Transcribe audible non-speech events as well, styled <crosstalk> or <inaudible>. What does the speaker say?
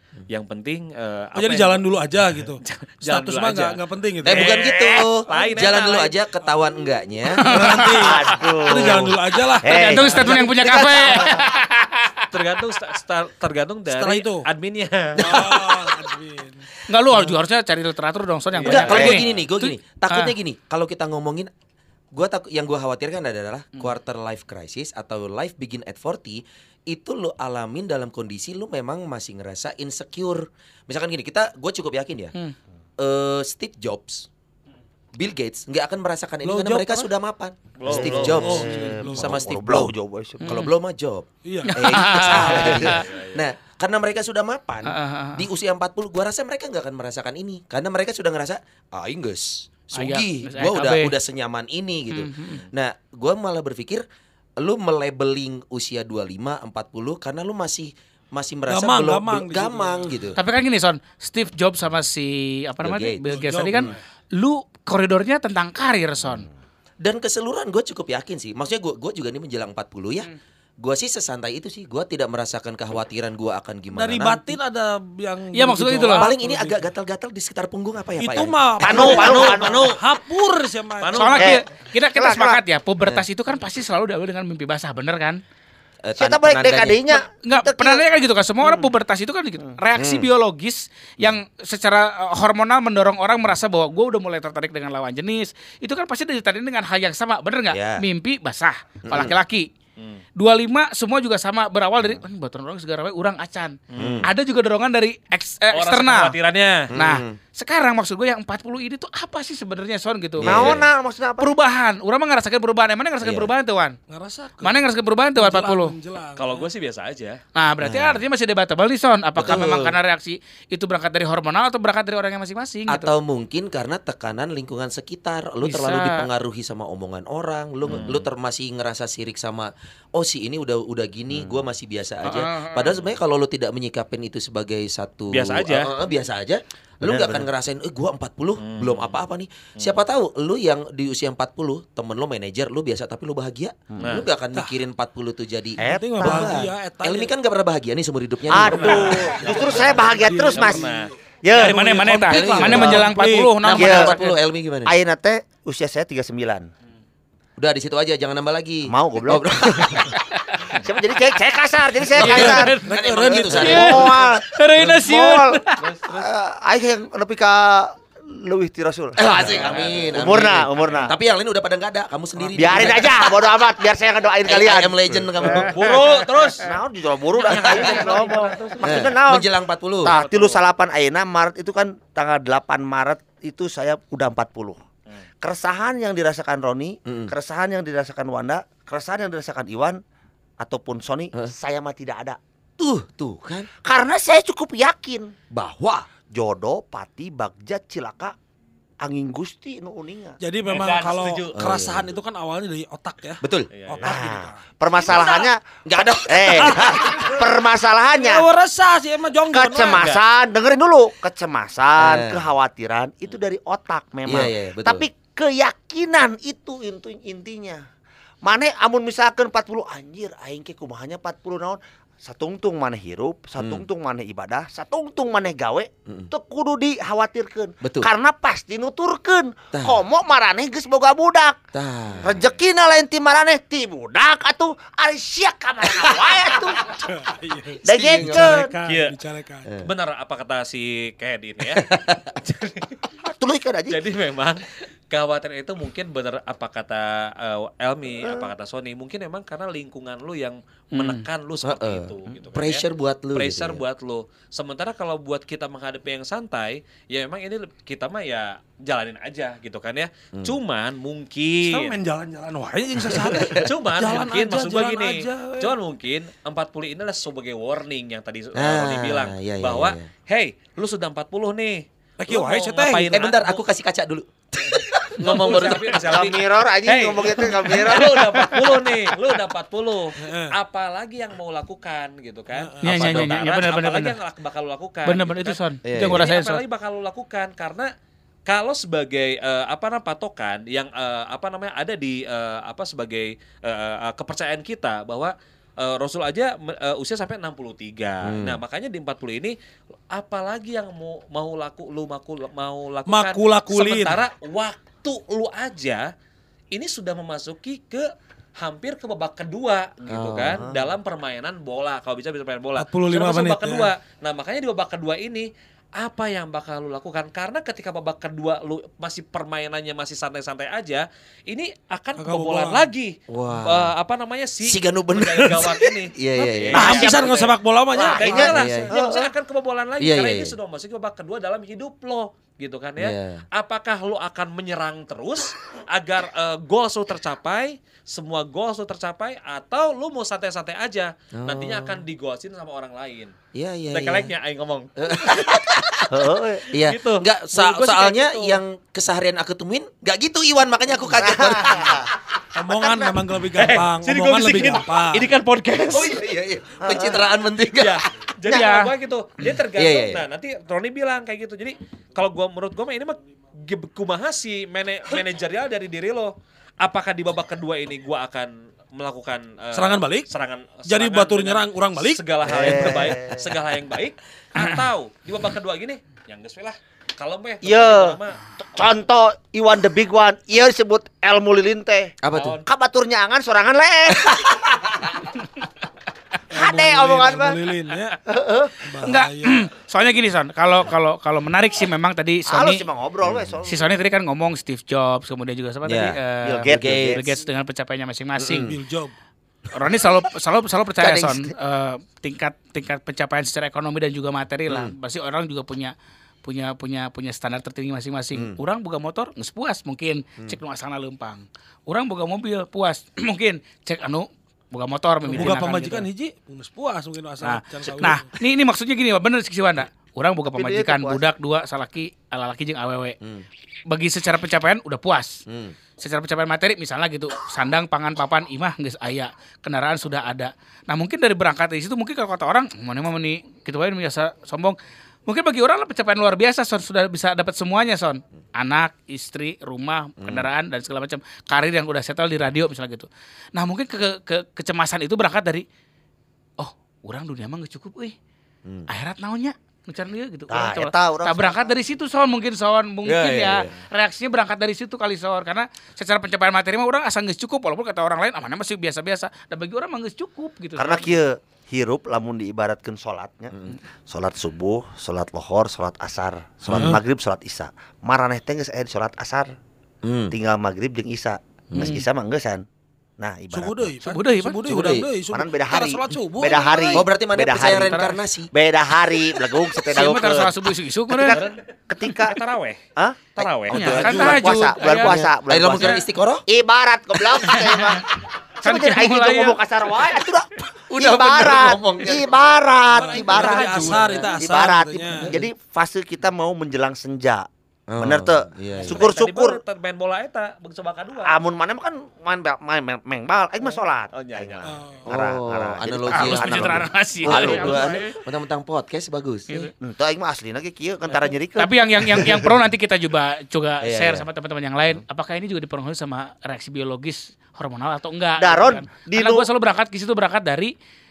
Yang penting eh, Oh, jadi yang- jalan dulu aja gitu. <laughs> Jalan Status mah nggak nggak penting gitu. Eh bukan gitu. lain, Jalan dulu lain. aja ketahuan enggaknya. <laughs> Nanti. Aduh. Itu jalan dulu aja lah. Eh, Tergantung statement yang punya kafe. Tergantung sta- sta- tergantung dari Setelah itu. adminnya. Oh, admin. Enggak lu juga harusnya cari literatur dong son yang banyak. kalau gue Gini. nih, gue gini. Takutnya ah. gini, kalau kita ngomongin gua tak yang gua khawatirkan adalah Hmm. quarter life crisis atau life begin at 40 itu lo alamin dalam kondisi lu memang masih ngerasa insecure. Misalkan gini, kita gue cukup yakin ya. Hmm. eh, Steve Jobs, Bill Gates nggak akan merasakan ini Blow karena mereka apa? sudah mapan. Blow, Steve blow, Jobs blow. Sama Steve blow. Kalau blow mah job. Iya. Eh, salah jadi. <laughs> Nah, karena mereka sudah mapan Ah, ah, ah. di usia 40, gua rasa mereka nggak akan merasakan ini karena mereka sudah ngerasa ah geus iya, sugi, gua udah udah senyaman ini gitu. Hmm, hmm. Nah, gua malah berpikir lu melabeling usia 25, 40 karena lu masih masih merasa Gamang, belum gamang belum- gamang gitu. Tapi kan gini son, Steve Jobs sama si apa Bill namanya Gates. Bill Gates tadi kan, lu koridornya tentang karir son. Dan keseluruhan gue cukup yakin sih. Maksudnya gue gue juga ini menjelang 40 ya. Gue sih sesantai itu sih. Gue tidak merasakan kekhawatiran gue akan gimana Dari nanti. batin ada yang Iya, maksudnya itu loh. bergejolak, Paling ini agak gatal-gatal di sekitar punggung apa ya Pak? itu ya? mah Panu, panu, panu. hapur sama Panu. Soalnya Eh, ki- kita kita kelak, sepakat ya, pubertas itu kan pasti selalu diawali dengan mimpi basah, bener kan? Eh, Kita tan- balik penandanya. dekadenya. Enggak, penandanya kan gitu kan. Semua orang pubertas itu kan gitu. Reaksi biologis yang secara uh, hormonal mendorong orang merasa bahwa gue udah mulai tertarik dengan lawan jenis. Itu kan pasti ditandai dengan hal yang sama, bener nggak? Ya. Mimpi basah, kalau laki-laki. 25 semua juga sama berawal dari "Ah, baturan orang segala we urang acan. Ada juga dorongan dari eks- eh, Oh, eksternal. Nah, sekarang maksud gue yang 40 ini tuh apa sih sebenarnya Son gitu? Naon iya. nah maksudnya apa? Perubahan. Urang mah ngerasakan perubahan. Emang ngerasakan Iya. perubahan tuh, Wan? ngerasa Mana yang ngerasakan perubahan tuh, Wan, 40? Kalau gue sih biasa aja. Nah, berarti artinya masih debatable nih Son. Apakah Betul. memang karena reaksi itu berangkat dari hormonal atau berangkat dari orangnya masing-masing gitu? Atau mungkin karena tekanan lingkungan sekitar, lu Bisa. terlalu dipengaruhi sama omongan orang, lu lu ter masih ngerasa sirik sama oh si ini udah udah gini, gua masih biasa aja. Ah, ah, ah. Padahal sebenarnya kalau lu tidak menyikapin itu sebagai satu Biasa aja. Eh, eh, biasa aja. Lu nggak akan ngerasain eh gua 40 belum apa-apa nih. Siapa tahu lu yang di usia 40 temen lu manajer lu biasa tapi lu bahagia. Lu gak akan mikirin 40 tuh jadi Eh, Eta. bahagia eta Elmi kan gak pernah bahagia nih seumur hidupnya nih. Aduh, justru saya bahagia terus, Mas. Ya, Dari mana mana eta? lah. Mana menjelang Konflik. 40 Nah, Iya. mana 40 Elmi gimana? Ayeuna teh usia saya 39. Udah di situ aja jangan nambah lagi. Mau goblok. Oh, bro. <laughs> Siapa jadi saya, saya kasar, jadi saya Iya. kasar. Kan emang gitu San. Moal. Reina. Moal. Eh, Aing yang nepi ka leuwih ti Rasul. Eh, asik, amin, amin. Umurna, umurna. Tapi yang lain udah pada nggak ada, kamu sendiri. Biarin aja, bodo amat, biar saya ngedoain kalian. kalian. I am legend kamu. Buru terus. Naon juga buru dah ngomong. Maksudnya Eh, naon? Menjelang 40. Tah, tilu salapan ayeuna Maret itu kan tanggal 8 Maret itu saya udah 40. Keresahan yang dirasakan Roni, Mm-mm. keresahan yang dirasakan Wanda, keresahan yang dirasakan Iwan ataupun Sony, Hah? saya mah tidak ada. Tuh, tuh kan. Karena saya cukup yakin Bahwa jodoh, pati, bagja, cilaka, angin gusti nu uninga. Jadi memang Edan, kalau setuju. kerasahan itu kan awalnya dari otak ya. betul. Iya, Otak gitu Nah, kan. permasalahannya Nggak ada. eh <laughs> permasalahannya Ya resah sih emang jonggon. kecemasan dengerin dulu kecemasan Eh. kekhawatiran itu dari otak memang Iya, iya, betul. tapi keyakinan itu intu intinya mana amun misalkan 40 anjir aing ke kumahanya 40 naon satungtung mana hirup satungtung mana ibadah satungtung mana gawe teu kudu dikhawatirkeun Betul. karena pasti nuturkeun komo maraneh geus boga budak Tah. rezekina lain ti maraneh ti budak atuh ari sia ka mana wae atuh da gitu Bicarakan, Iya. bicarakan. Eh. Benar apa kata si Ked ini ya. <laughs> tuluy kan aja Jadi memang kekhawatiran itu mungkin bener apa kata eh, Elmi, apa kata Sony, mungkin memang karena lingkungan lu yang menekan lu seperti Heeh. itu gitu kan Pressure ya. buat lu gitu Pressure ya. buat lu. Sementara kalau buat kita menghadapi yang santai, ya memang ini kita mah ya jalanin aja gitu kan ya. Hmm. Cuman Kita mungkin main jalan-jalan wae jeung sasada. Cuman Jalan mungkin aja, maksud gue gini, aja, we. cuman mungkin 40 ini adalah sebagai warning yang tadi uh, Ah, bilang iya, iya, bahwa iya. hey, lu sudah 40 nih. Lagi wae, ngapain Eh bentar, aku kasih kaca dulu. <laughs> ngomong baru selfie, selfie. mirror aja Hey. ngomong gitu ke <laughs> mirror. lu udah 40 nih, lu udah 40. Apalagi yang mau lakukan gitu kan? Iya, Apa iya, iya, iya, Tara? benar, benar, apalagi benar. yang bakal lu lakukan. Bener-bener gitu itu kan? son. Iya, Itu yang gue Ini rasain son. apalagi bakal lu lakukan karena kalau sebagai eh, apa namanya patokan yang eh, apa namanya ada di eh, apa sebagai eh, eh, kepercayaan kita bahwa eh, Rasul aja eh, usia sampai 63. Nah, makanya di 40 ini apalagi yang mau mau laku lu maku, mau lakukan sementara waktu lu aja ini sudah memasuki ke hampir ke babak kedua gitu Oh. kan dalam permainan bola kalau bisa bisa main bola 45 Sudah masuk menit, babak ya. kedua nah makanya di babak kedua ini apa yang bakal lu lakukan karena ketika babak kedua lu masih permainannya masih santai-santai aja ini akan kebobolan lagi Wah. Eh, apa namanya si Si Ganu bener. gawang ini <laughs> Iya, iya, iya. Nah, pisan nggak sepak bola mah. Nah, Iya, itulah iya. yang saya akan kebobolan lagi Iya, karena iya, ini iya. sudah masuk ke babak kedua dalam hidup lo gitu kan ya. Iya. Apakah lo akan menyerang terus agar eh, goal lo tercapai, semua goal lo tercapai atau lo mau santai-santai aja nantinya akan digolsin sama orang lain. Iya, iya. Udah iya. aing ngomong. Heeh. <laughs> Iya, Gitu. Enggak, sih soalnya gitu. yang keseharian aku temuin enggak gitu Iwan, makanya aku kaget. <laughs> Omongan memang lebih gampang. Jadi gua Omongan lebih gampang. Ini kan podcast. oh iya iya iya. Pencitraan penting. ya. Jadi Iya. kalau gua gitu, dia tergantung. Iya, iya, iya. Nah, nanti Roni bilang kayak gitu. Jadi kalau gua menurut gua mah ini mah kumaha sih manajerial dari diri lo. Apakah di babak kedua ini gua akan melakukan eh, Serangan balik? Serangan Jadi serangan batur dengan nyerang, orang balik? Segala hal yang terbaik, segala hal yang baik atau di babak kedua gini, yang geus we lah. Kalau meh Iya. Contoh Iwan the big one, iya disebut ilmu lilin teh. Apa tuh? Kabatur nyangan sorangan le. <laughs> Hade omongan mah. Lilin ya. Enggak. Soalnya gini son, kalau kalau kalau menarik sih memang tadi Halo Sony ngobrol we si Sony tadi kan ngomong Steve Jobs, kemudian juga siapa Iya. tadi eh, Bill Gates. Bill Gates dengan pencapaiannya masing-masing. Bill Job. Roni selalu selalu selalu percaya son eh, tingkat tingkat pencapaian secara ekonomi dan juga materi lah. Pasti orang juga punya punya punya punya standar tertinggi masing-masing. Orang boga motor nggak puas mungkin cek nu asana lempang. Orang boga mobil puas <clears throat> mungkin cek anu boga motor Buka mimitinan pamajikan gitu. hiji, geus puas mungkin asal Nah, can kawin. nah ini, ini maksudnya gini bener sih Wanda. Orang boga pamajikan puas. budak dua salaki alalaki jeung awewe. Bagi secara pencapaian udah puas. Hmm. Secara pencapaian materi misalnya gitu, sandang, pangan, papan, imah geus aya, kendaraan sudah ada. Nah, mungkin dari berangkat dari situ mungkin kalau kata orang, mana mah nih gitu wae biasa sombong. Mungkin bagi orang lah pencapaian luar biasa son sudah bisa dapat semuanya son. Anak, istri, rumah, kendaraan dan segala macam. Karir yang udah settle di radio misalnya gitu. Nah, mungkin ke, ke- ke- kecemasan itu berangkat dari oh, orang dunia mah gak cukup euy. Akhirat naonnya? Ngecan dia gitu. Tah, Orang coba- eta urang tah, berangkat dari situ son mungkin son mungkin Ya, ya, ya, ya. reaksinya berangkat dari situ kali son karena secara pencapaian materi mah orang asal nggak cukup walaupun kata orang lain amannya masih biasa-biasa. Dan bagi orang mah nggak cukup gitu Karena kieu hirup lamun diibaratkan sholatnya sholat subuh sholat lohor sholat asar sholat maghrib sholat isya. Maraneh teh geus aya di sholat asar. Hmm. tinggal maghrib jeung isya. Geus isya mah nah subuh ibaratnya deui. Subuh deui. Subuh deui, Subuh urang deui. subuh. Manan beda hari. salat subuh. Beda hari. Oh berarti mana Beda hari. reinkarnasi? beda hari belegung seteda Siapa taruh salah subuh isuk ketika mana? ketika taraweh. Hah? Taraweh. Oh, Iya, bulan- kan bulan tahajud. puasa, bulan Iya. puasa, bulan Lain lamun puasa. kira istiqoroh? Ibarat goblok <laughs> teh mah. Kan Kan aing gitu ya. ngomong kasar wae atuh dah. <laughs> Udah bener ibarat, ngomongnya. ibarat, Ibarat, ibarat. ibarat asar, itu asar Ibarat. katanya. Jadi fase kita mau menjelang senja. Oh, Bener tuh. iya, iya. Syukur-syukur. Tadi baru main bola eta beung coba kedua. Amun mana kan main main main, main bal, aing mah salat. Oh, iya, iya. Oh, ngarah. Jadi analogi. Halus Analogi. pencitraan. Oh, dua. Mentang-mentang podcast bagus. Gitu. Henteu aing mah aslina ge kieu kan tara nyerikeun. Tapi yang yang yang yang pro nanti kita coba juga Iya, share iya. sama teman-teman yang lain. Apakah ini juga dipengaruhi sama reaksi biologis hormonal atau enggak? Daron, gitu di Karena gue selalu berangkat ke situ berangkat dari